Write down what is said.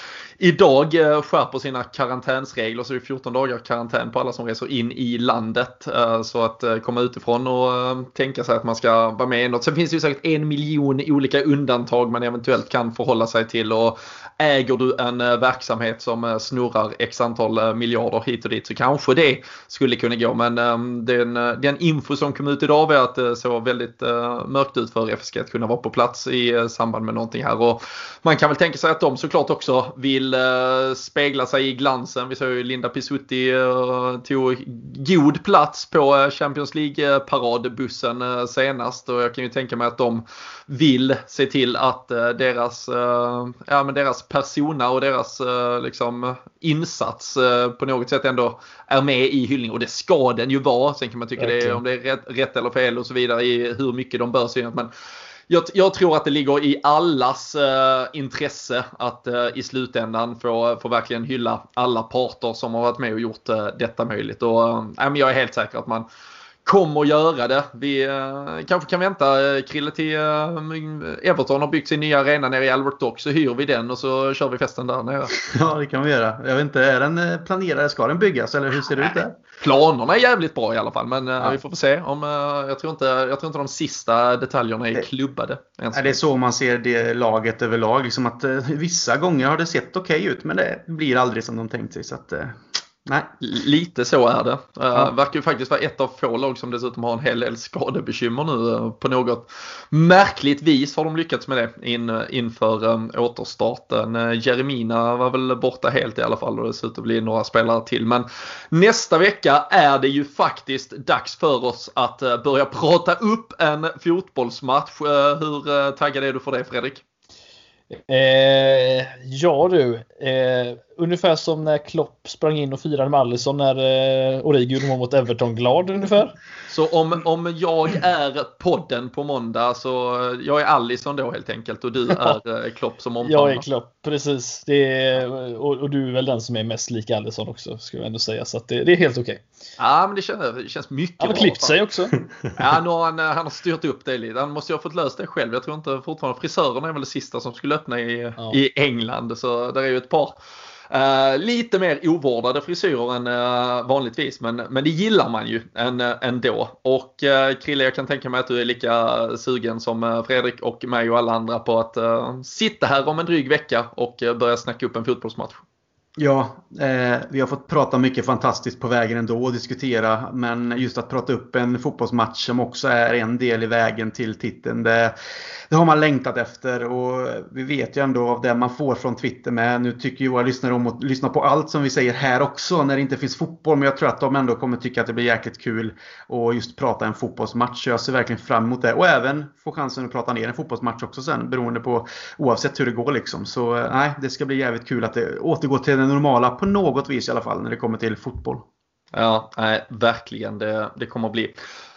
idag eh, skärper sina karantänsregler så det är 14 dagar karantän på alla som reser in i landet. Eh, så att eh, komma utifrån och tänka sig att man ska vara med i något. Sen finns det ju säkert en miljon olika undantag man eventuellt kan förhålla sig till och äger du en eh, verksamhet som eh, snurrar x antal eh, miljarder hit och dit så kanske det skulle kunna gå. Men ehm, den, den info som kom ut idag var att det såg väldigt mörkt ut för FSG att kunna vara på plats i samband med någonting här. Och man kan väl tänka sig att de såklart också vill spegla sig i glansen. Vi såg ju Linda Pisutti tog god plats på Champions League-paradbussen senast och jag kan ju tänka mig att de vill se till att deras, ja, men deras persona och deras liksom, insats på något sätt ändå är med i hyllning och det ska den ju vara. Sen kan man tycka det, om det är rätt, rätt, eller fel och så vidare i hur mycket de bör synas. Men jag, jag, tror att det ligger i allas eh, intresse att eh, i slutändan få, få verkligen hylla alla parter som har varit med och gjort eh, detta möjligt. Och, eh, jag är helt säker att man kommer göra det. Vi eh, kanske kan vänta eh, Krille till eh, Everton har byggt sin nya arena nere i Albert Dock så hyr vi den och så kör vi festen där nere. Ja det kan vi göra. Jag vet inte, är den eh, planerad? Ska den byggas eller hur ser det ut där? Planerna är jävligt bra i alla fall men eh, ja. vi får se. Om, jag, tror inte, jag tror inte de sista detaljerna är klubbade. Ens. Det är så man ser det laget överlag. Liksom att, vissa gånger har det sett okej okay ut men det blir aldrig som de tänkt sig. Så att, Nej. Lite så är det. Eh, ja. Verkar ju faktiskt vara ett av få lag som dessutom har en hel del skadebekymmer nu. Eh, på något märkligt vis har de lyckats med det in, eh, inför um, återstarten. Jeremina var väl borta helt i alla fall och dessutom blir några spelare till. Men nästa vecka är det ju faktiskt dags för oss att börja prata upp en fotbollsmatch. Hur taggad är du för det Fredrik? Eh, ja du, eh, ungefär som när Klopp sprang in och firade med Alisson när eh, Origi gjorde mål mot Everton glad ungefär. Så om, om jag är podden på måndag så jag är Alisson då helt enkelt och du är eh, Klopp som omfamnar. Jag är Klopp, precis. Det är, och, och, du är väl den som är mest lik Alisson också ska jag ändå säga. Så det, det, är helt okej. Okay. Ja men det känns, det känns mycket Han har klippt sig också. Ja nu har han, han har styrt upp det lite. Han måste ju ha fått löst det själv. Jag tror inte fortfarande frisörerna är väl det sista som skulle öppna i, ja. i England. Så där är ju ett par Uh, lite mer ovårdade frisyrer än uh, vanligtvis men, men det gillar man ju än, uh, ändå. Och uh, Krille jag kan tänka mig att du är lika sugen som Fredrik och mig och alla andra på att sitta här om en dryg vecka och börja snacka upp en fotbollsmatch. Ja, eh, vi har fått prata mycket fantastiskt på vägen ändå och diskutera. Men just att prata upp en fotbollsmatch som också är en del i vägen till titeln. Det, det har man längtat efter och vi vet ju ändå av det man får från Twitter med. Nu tycker ju våra lyssnare om att lyssna på allt som vi säger här också när det inte finns fotboll. Men jag tror att de ändå kommer tycka att det blir jäkligt kul att just prata en fotbollsmatch. Jag ser verkligen fram emot det. Och även få chansen att prata ner en fotbollsmatch också sen beroende på oavsett hur det går liksom. Så eh, nej, det ska bli jävligt kul att det återgår till det normala på något vis i alla fall när det kommer till fotboll. Ja, nej, verkligen. Det, det kommer att bli